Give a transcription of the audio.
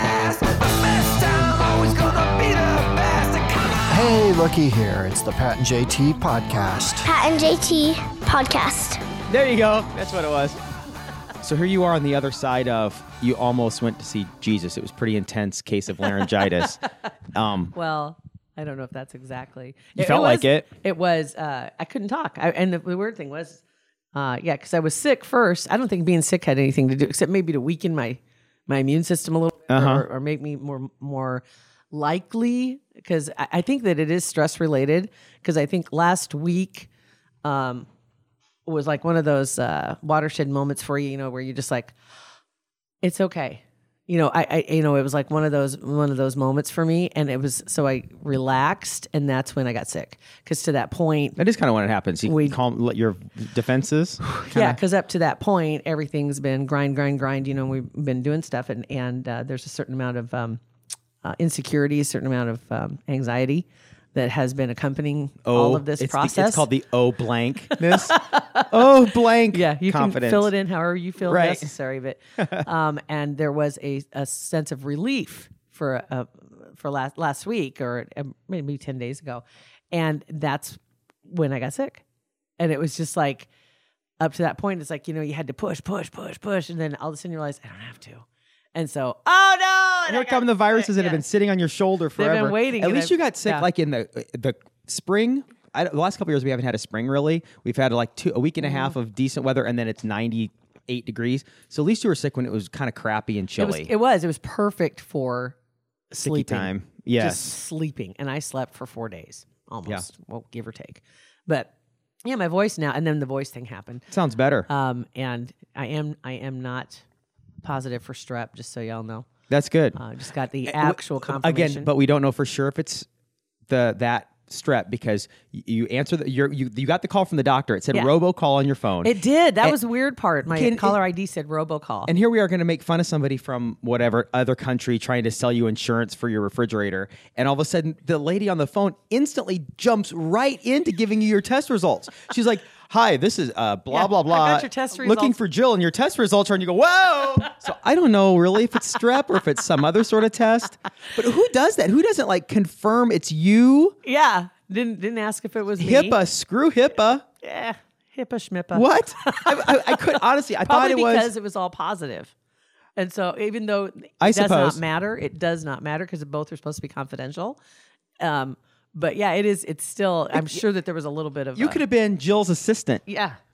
Hey, looky here. It's the Pat and JT podcast. Pat and JT podcast. There you go. That's what it was. So here you are on the other side of you almost went to see Jesus. It was pretty intense case of laryngitis. um, Well, I don't know if that's exactly. You felt like was- it. It was. Uh, I couldn't talk, I, and the weird thing was, uh, yeah, because I was sick first. I don't think being sick had anything to do, except maybe to weaken my my immune system a little, bit Uh-huh. or, or make me more more likely. Because I, I think that it is stress related. Because I think last week um, was like one of those uh, watershed moments for you, you know, where you just like, it's okay. You know, I, I, you know, it was like one of those, one of those moments for me, and it was so I relaxed, and that's when I got sick. Because to that point, that is kind of when it happens. You We- calm let your defenses. yeah, because up to that point, everything's been grind, grind, grind. You know, we've been doing stuff, and and uh, there's a certain amount of um, uh, insecurity, a certain amount of um, anxiety that has been accompanying all of this Oh, it's the- process. it's called the O blankness. oh blank. Yeah, you confidence. can fill it in however you feel Right. necessary. But um, and there was a, a sense of relief for uh, for last last week or uh, maybe ten days ago, and that's when I got sick, and it was just like up to that point, it's like you know you had to push, push, push, push, and then all of a sudden you realize I don't have to, and so oh no, and I Here got come the viruses sick. that have Yeah. been sitting on your shoulder been forever. waiting, At and least I- you got sick yeah. like in the the spring. I, don't- the last couple years we haven't had a spring really. We've had like two a week and a Mm. half of decent weather, and then it's ninety eight degrees. So at least you were sick when it was kind of crappy and It was, chilly. it was it was perfect for Sticky sleeping time. Yes. just sleeping. And I slept for four days almost, well, give or take. But yeah, my voice now, and then the voice thing happened. Sounds better. Um, and I am, I am not positive for strep, just so y'all know. That's good. Uh, just got the W- actual confirmation. Eh, Again, but we don't know for sure if it's the that strep because y- you answer the you're, you you got the call from the doctor. It said Yeah. robocall on your phone. it did. That And- was the weird part. My eh, Can- eh, caller ID said robocall. And here we are going to make fun of somebody from whatever other country trying to sell you insurance for your refrigerator. And all of a sudden, the lady on the phone instantly jumps right into giving you your test results. She's like, Hi, this is uh, blah, Yeah, blah, I blah. got your test Looking results." for Jill, and your test results are, and you go, Whoa. so I don't know really if it's strep or if it's some other sort of test. But who does that? Who doesn't like confirm it's you? yeah. Didn't, didn't ask if it was me. HIPAA, screw HIPAA. Yeah. HIPAA schmippa. What? I, I, I could, honestly, I thought Probably it was. because it was all positive. And so even though it I does suppose. not matter, it does not matter because both are supposed to be confidential. Um, but yeah, it is it's still I'm sure that there was a little bit of you a- could have been Jill's assistant, yeah.